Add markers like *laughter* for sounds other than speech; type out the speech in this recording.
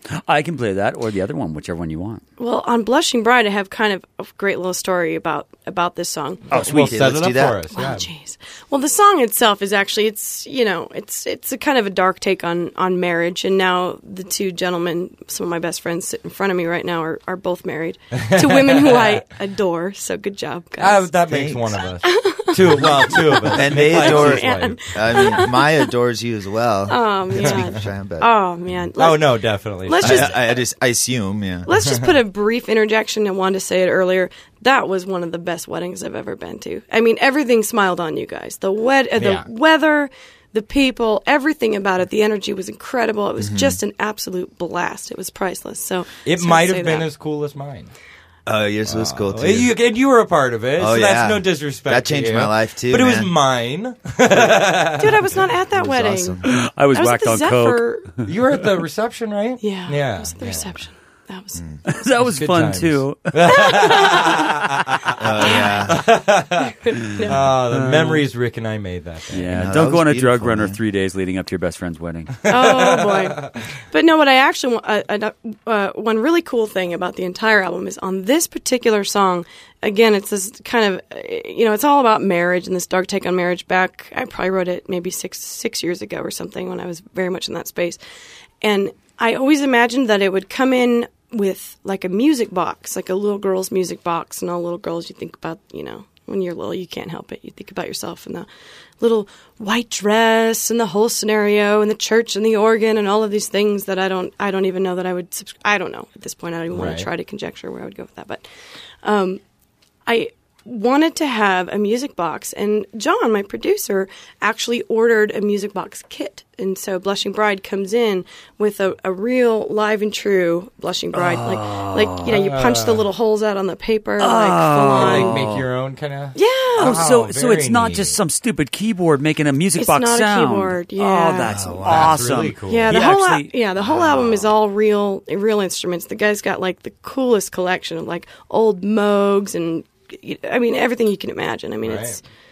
I can play that or the other one, whichever one you want. Well, on Blushing Bride, I have kind of a great little story about about this song. oh, we'll set Let's it do up that. for us. Wow, yeah. jeez. Well, the song itself is actually it's you know it's it's a kind of a dark take on on marriage, and now the two gentlemen, some of my best friends, sit in front of me right now are, are both married to women *laughs* who I adore. So good job, Ah, guys. that makes one of us. two, well, two of us. And *laughs* they adore Life is life. I mean, Maya adores you as well. oh man, but oh man. Let's, Oh no, definitely. Let's I, just I, I just I assume, yeah. let's *laughs* just put a brief interjection. I wanted to say it earlier. That was one of the best weddings I've ever been to. I mean, everything smiled on you guys. The wed- uh, the Yeah. weather, the people, everything about it. The energy was incredible. It was just an absolute blast. It was priceless. So Mm-hmm. it so I'd might say have been that. as cool as mine. Oh, yours was cool too. You, and you were a part of it, so Oh, yeah. that's no disrespect. That to changed you. my life, too, But it man. was mine. Dude, *laughs* I was not at that It was wedding. *gasps* awesome. I was I was at whacked the on coke. Zephyr. You were at the reception, right? *laughs* Yeah. Yeah. I was at the Yeah. reception. That was That was Good fun times. too. Oh yeah. *laughs* Oh, Um, the memories Rick and I made that day. Yeah, No, that don't go was on a drug beautiful, run or man. three days leading up to your best friend's wedding. oh boy. But no, what I actually want, uh, uh, uh, one really cool thing about the entire album is on this particular song. Again, it's this kind of uh, you know, it's all about marriage and this dark take on marriage. Back, I probably wrote it maybe six six years ago or something when I was very much in that space, and I always imagined that it would come in with like a music box, like a little girl's music box, and all little girls you think about, you know, when you're little, you can't help it. You think about yourself and the little white dress and the whole scenario and the church and the organ and all of these things that I don't, I don't even know that I would. Subs- I don't know at this point. I don't even want Right. to try to conjecture where I would go with that. But I wanted to have a music box, and John, my producer, actually ordered a music box kit. And so Blushing Bride comes in with a, a real live and true Blushing Bride, like like you know you punch the little holes out on the paper, like full on. Like Oh. make your own kind of. yeah. Oh, so Wow, so it's very not neat. just some stupid keyboard making a music It's box not a sound. keyboard, yeah. Oh, that's That's awesome. really cool. Yeah, the He whole al- actually- yeah the whole album is all real real instruments. The guy's got like the coolest collection of like old Moogs and I mean everything you can imagine. I mean it's Right.